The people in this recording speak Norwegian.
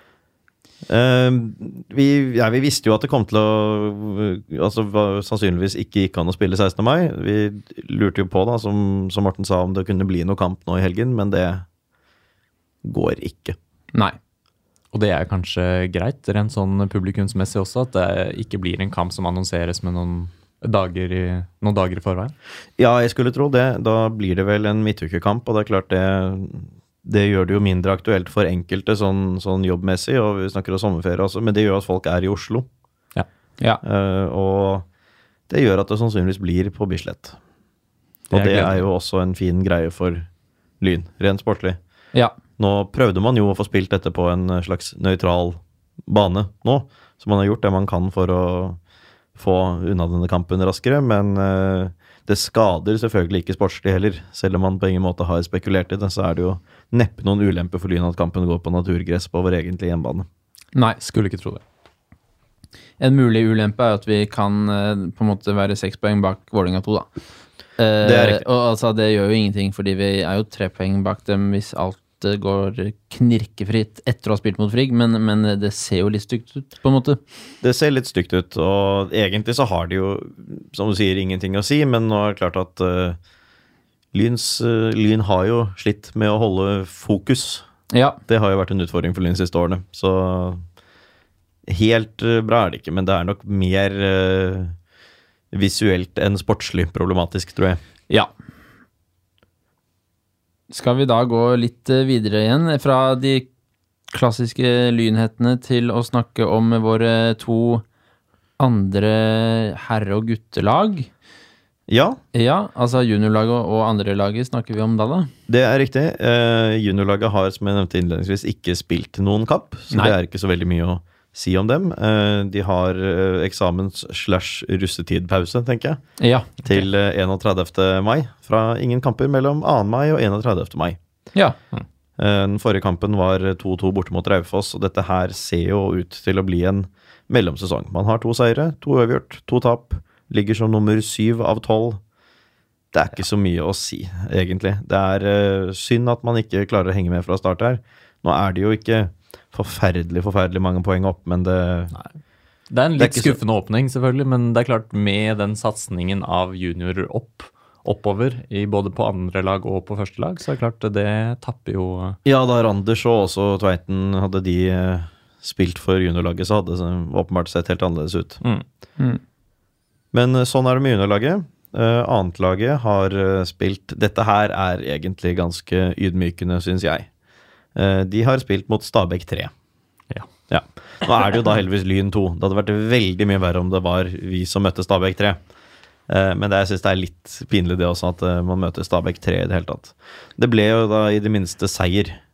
Eh, vi, ja, vi visste jo at det kom til å Altså hva- sannsynligvis ikke gikk an å spille 16. mai. Vi lurte jo på, da, som, som Morten sa, om det kunne bli noe kamp nå i helgen, men det går ikke. Nei. Og det er kanskje greit, rent sånn publikumsmessig også, at det ikke blir en kamp som annonseres med noen dager i, noen dager i forveien. Ja, jeg skulle tro det. Da blir det vel en midtukekamp, og det er klart det det gjør det jo mindre aktuelt for enkelte sånn, sånn jobbmessig, og vi snakker om sommerferie også, men det gjør at folk er i Oslo. Ja. Eh, og det gjør at det sannsynligvis blir på Bislett. Det Og er det er gledelig. jo også en fin greie for Lyn, rent sportlig. Ja. Nå prøvde man jo å få spilt dette på en slags nøytral bane nå, så man har gjort det man kan for å få unna denne kampen raskere, men eh, det skader selvfølgelig ikke sportslig heller. Selv om man på ingen måte har spekulert i det, så er det jo neppe noen ulempe for Lyn at kampen går på naturgress på vår egentlige hjemmebane. Nei. Skulle ikke tro det. En mulig ulempe er at vi kan eh, på en måte være seks poeng bak Vålinga 2, da. Eh, Det er riktig. og altså, det gjør jo ingenting, fordi vi er jo tre poeng bak dem hvis alt eh, går knirkefritt etter å ha spilt mot Frigg, men, men det ser jo litt stygt ut, på en måte. Det ser litt stygt ut, og egentlig så har de jo, som du sier, ingenting å si, men nå er det klart at eh, Lyns, eh, Lyn har jo slitt med å holde fokus. Ja, Det har jo vært en utfordring for Lyn de siste årene, så helt eh, bra er det ikke, men det er nok mer eh, visuelt enn sportslig problematisk, tror jeg. Ja. Skal vi da gå litt eh, videre igjen fra de klassiske lynhetene til å snakke om våre to andre herre- og guttelag? Ja, Ja, altså juniorlaget og- og andrelaget snakker vi om da, da. Det er riktig. Eh, juniorlaget har, som jeg nevnte innledningsvis, ikke spilt noen kapp, så Nei. det er ikke så veldig mye å si om dem. Eh, de har eh, eksamens slash russetidpause, tenker jeg, Ja. til eh, 31. mai. Fra ingen kamper mellom 2. mai og 31. mai. ja. Eh, Den forrige kampen var 2-2 borte mot Raufoss, og dette her ser jo ut til å bli en mellomsesong. Man har to seire, to uavgjort, to tap. Ligger som nummer syv av tolv. Det er ikke så mye å si, egentlig. Det er eh, synd at man ikke klarer å henge med fra start her. Nå er det jo ikke forferdelig, forferdelig mange poeng opp, men det Det er en Det er litt ikke så- skuffende åpning, selvfølgelig, men det er klart med den satsingen av juniorer opp, oppover, i både på andre lag og på første lag, så er det klart det tapper jo Ja, da Randers og også Tveiten hadde de eh, spilt for juniorlaget, så hadde det åpenbart sett helt annerledes ut. mm. Men eh, sånn er det med juniorlaget. Uh, Annetlaget har eh, spilt Dette her er egentlig ganske ydmykende, syns jeg. Eh, de har spilt mot Stabæk 3. Ja. Ja. Nå er det jo da heldigvis Lyn 2. Det hadde vært veldig mye verre om det var vi som møtte Stabæk 3. Eh, Men det, jeg syns det er litt pinlig det også, at eh, man møter Stabæk 3 i det hele tatt. Det ble jo da i det minste seier.